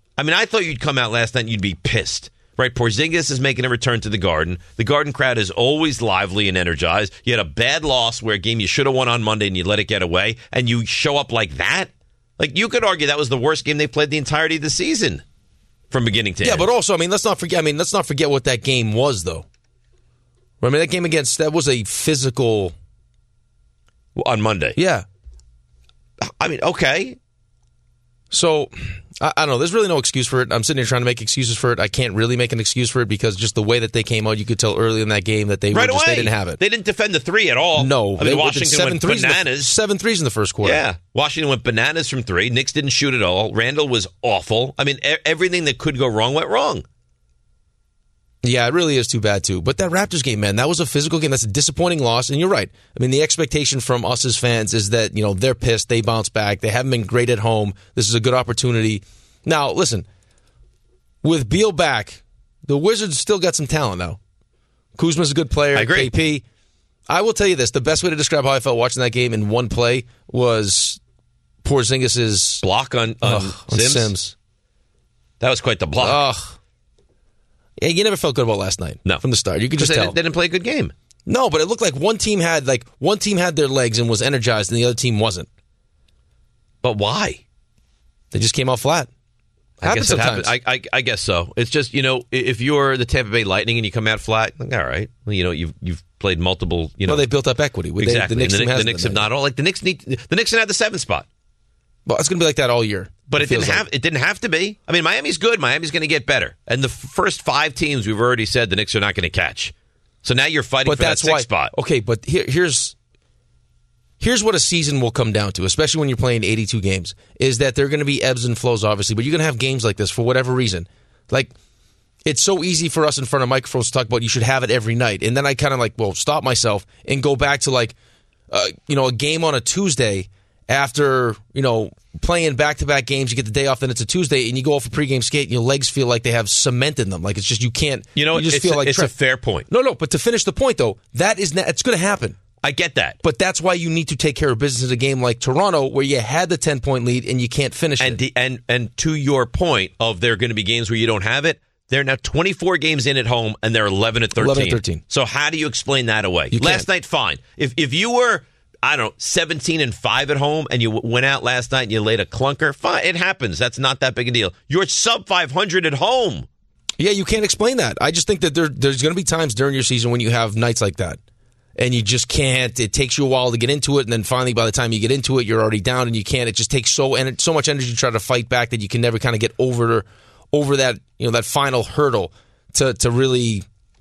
I mean, I thought you'd come out last night and you'd be pissed. Right, Porzingis is making a return to the Garden. The Garden crowd is always lively and energized. You had a bad loss where a game you should have won on Monday and you let it get away, and you show up like that. Like you could argue that was the worst game they played the entirety of the season. from beginning to Yeah, end. but also, I mean, let's not forget. I mean, let's not forget what that game was, though. I mean, that game against that was a physical. on Monday. Yeah. I mean, okay. So, I, I don't know. There's really no excuse for it. I'm sitting here trying to make excuses for it. I can't really make an excuse for it because just the way that they came out, you could tell early in that game that they were Right just, away, they didn't have it. They didn't defend the three at all. no, I they mean went Washington seven went threes in the- bananas. seven threes in the first quarter. Yeah, Washington went bananas from three. Knicks didn't shoot at all. Randall was awful. I mean, e- everything that could go wrong went wrong. Yeah, it really is too bad too. But that Raptors game, man, that was a physical game. That's a disappointing loss. And you're right. I mean, the expectation from us as fans is that you know they're pissed, they bounce back, they haven't been great at home. This is a good opportunity. Now, listen, with Beal back, the Wizards still got some talent though. Kuzma's a good player. I agree. KP. I will tell you this: the best way to describe how I felt watching that game in one play was Porzingis's Block on, on, Ugh, on Sims. Sims. That was quite the block. Ugh. Yeah, you never felt good about last night. No. from the start, you could because just they, tell didn't- they didn't play a good game. No, but it looked like one team had like one team had their legs and was energized, and the other team wasn't. But why? They just came out flat. I guess it sometimes. happens. I, I, I guess so. It's just you know i- if you're the Tampa Bay Lightning and you come out flat, like, all right, well, you know you've you've played multiple. You know well, they built up equity. They- exactly. the Knicks, and the, team Knick- has the Knicks have not all like the Knicks need the Knicks had the seventh spot, Well, it's going to be like that all year. but it, feels didn't like. have it didn't have to be. I mean, Miami's good. Miami's going to get better, and the f- first five teams we've already said the Knicks are not going to catch. So now you're fighting But for that's that sixth why. spot. Okay, but here, here's here's what a season will come down to, especially when you're playing 82 games, is that there are going to be ebbs and flows, obviously. But you're going to have games like this for whatever reason. Like it's so easy for us in front of microphones to talk about you should have it every night, and then I kind of like well stop myself and go back to like uh, you know a game on a Tuesday after you know playing back to back games. You get the day off, then it's a Tuesday, and you go off a pregame skate, and your legs feel like they have cement in them. Like it's just you can't. You know, you just it's, feel a, like it's crap. a fair point. No, no. But to finish the point, though, that is not, it's going to happen. I get that. But that's why you need to take care of business in a game like Toronto, where you had the ten point lead and you can't finish and it. the, and and to your point of there are going to be games where you don't have it. They're now 24 games in at home, and they're 11 at 13. 11 at 13. So how do you explain that away? You last can't. night, fine. If if you were I don't know 17 and five at home, and you w- went out last night and you laid a clunker, fine. It happens. That's not that big a deal. You're sub 500 at home. yeah, you can't explain that. I just think that there, there's going to be times during your season when you have nights like that, and you just can't. It takes you a while to get into it, and then finally, by the time you get into it, you're already down, and you can't. It just takes so and so much energy to try to fight back that you can never kind of get over over that you know that final hurdle to to really